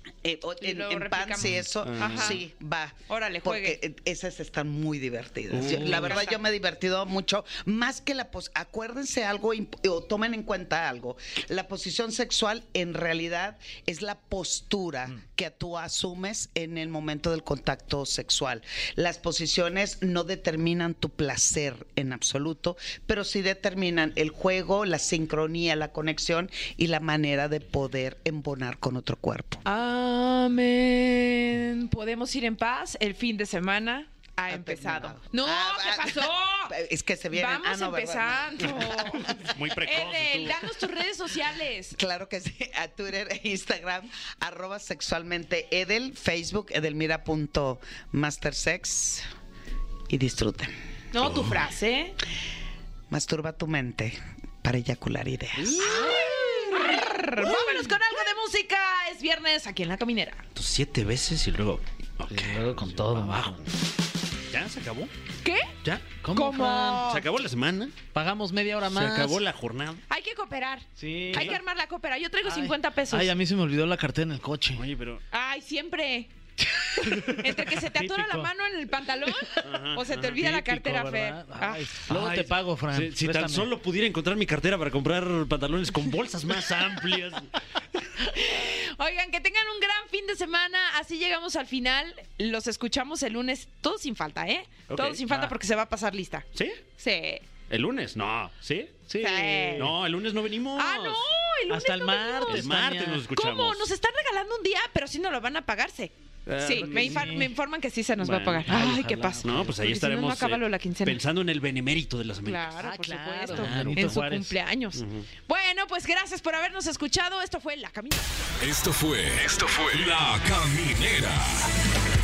Eh, o- Y en, luego en pan, replicamos. sí, eso, Ajá. sí, va. Órale, Porque juegue. eh, esas están muy divertidas. Yo- Uh. la Me verdad, encanta. yo me he divertido mucho. Más que la pos acuérdense algo imp- o tomen en cuenta algo. La posición sexual en realidad es la postura que tú asumes en el momento del contacto sexual. Las posiciones no determinan tu placer en absoluto, pero sí determinan el juego, la sincronía, la conexión y la manera de poder embonar con otro cuerpo. Amén. Podemos ir en paz. El fin de semana ha, Ha empezado. Eh, No, terminado. Ah, ¿qué va- pasó? Es que se vienen. Vamos Ah, no, ¿verdad? empezando. em- Muy precoz. Edel, tú. danos tus redes sociales. Claro que sí, a Twitter e Instagram, arroba sexualmente Edel, Facebook, edelmira.mastersex y disfruten. No, tu frase. Masturba tu mente para eyacular ideas. Vámonos con algo de música. Es viernes aquí en La Caminera. Siete veces y luego. Ok. Y luego con todo. Abajo. ¿Ya se acabó? ¿Qué? ¿Ya? ¿Cómo? ¿Cómo? Fran? ¿Se acabó la semana? Pagamos media hora ¿Se más. acabó la jornada? Hay que cooperar. Sí. Hay que armar la coopera. Yo traigo Ay. 50 pesos. Ay, a Ay, mí se me olvidó la cartera en el coche. Oye, pero. siempre. Entre que se te atora la Típico. mano en el pantalón o se te olvida la cartera, Típico, Fer. ¿verdad? Ah. Ay, Luego Ay, te pago, Fran. Si, si tan Préstame. solo pudiera encontrar mi cartera para comprar pantalones con bolsas más amplias. Oigan, que tengan un gran fin de semana. Así llegamos al final. Los escuchamos el lunes. Todo sin falta, ¿eh? Ok. Todo sin falta Ah. porque se va a pasar lista. ¿Sí? Sí. ¿El lunes? No. ¿sí? Sí. No, el lunes no venimos. Ah, no. El lunes Hasta el no venimos. martes. El martes Tania. nos escuchamos. ¿Cómo? Nos están regalando un día, pero sí nos lo van a pagarse. Ah, sí, porque me, infar- sí. me informan que sí se nos va a pagar. Bueno. Ay, Ay, qué ojalá. pasa. No, pues Porque ahí si no, estaremos no acaba lo de la quincena. pensando en el benemérito de las Américas. Claro, Ah, por claro, supuesto. claro. en Benito su Juárez. cumpleaños. Bueno, pues gracias por habernos escuchado. Esto fue La Camina. Esto fue. Esto fue. La Caminera.